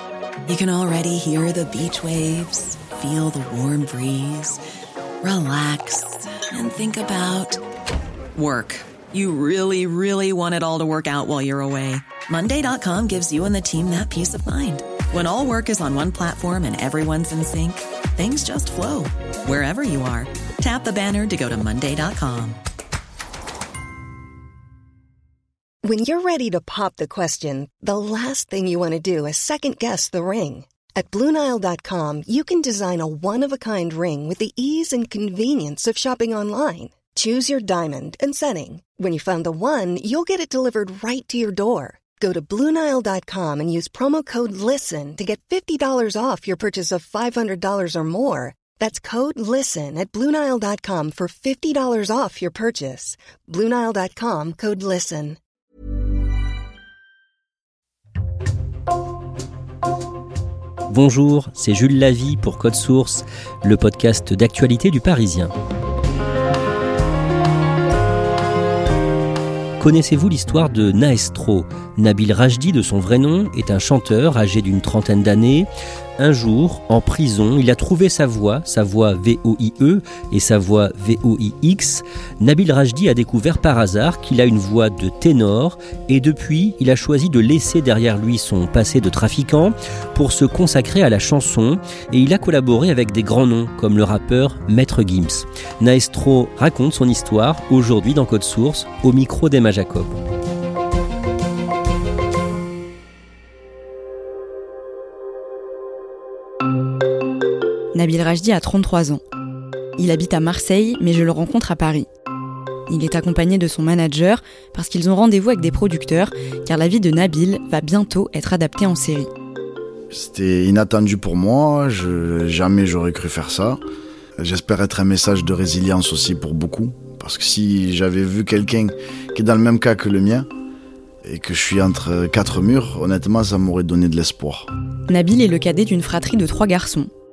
You can already hear the beach waves, feel the warm breeze, relax, and think about work. You really, really want it all to work out while you're away. Monday.com gives you and the team that peace of mind. When all work is on one platform and everyone's in sync, things just flow wherever you are. Tap the banner to go to Monday.com. When you're ready to pop the question, the last thing you want to do is second guess the ring. At Bluenile.com, you can design a one of a kind ring with the ease and convenience of shopping online. Choose your diamond and setting. When you find the one, you'll get it delivered right to your door. Go to Bluenile.com and use promo code LISTEN to get $50 off your purchase of $500 or more. That's code LISTEN at Bluenile.com for $50 off your purchase. Bluenile.com code LISTEN. Bonjour, c'est Jules Lavie pour Code Source, le podcast d'actualité du Parisien. Connaissez-vous l'histoire de Naestro? Nabil Rajdi, de son vrai nom, est un chanteur âgé d'une trentaine d'années. Un jour, en prison, il a trouvé sa voix, sa voix VOIE et sa voix VOIX. Nabil Rajdi a découvert par hasard qu'il a une voix de ténor et depuis, il a choisi de laisser derrière lui son passé de trafiquant pour se consacrer à la chanson et il a collaboré avec des grands noms comme le rappeur Maître Gims. Naestro raconte son histoire aujourd'hui dans Code Source au micro d'Emma Jacob. Nabil Rajdi a 33 ans. Il habite à Marseille, mais je le rencontre à Paris. Il est accompagné de son manager parce qu'ils ont rendez-vous avec des producteurs, car la vie de Nabil va bientôt être adaptée en série. C'était inattendu pour moi, je, jamais j'aurais cru faire ça. J'espère être un message de résilience aussi pour beaucoup, parce que si j'avais vu quelqu'un qui est dans le même cas que le mien, et que je suis entre quatre murs, honnêtement, ça m'aurait donné de l'espoir. Nabil est le cadet d'une fratrie de trois garçons.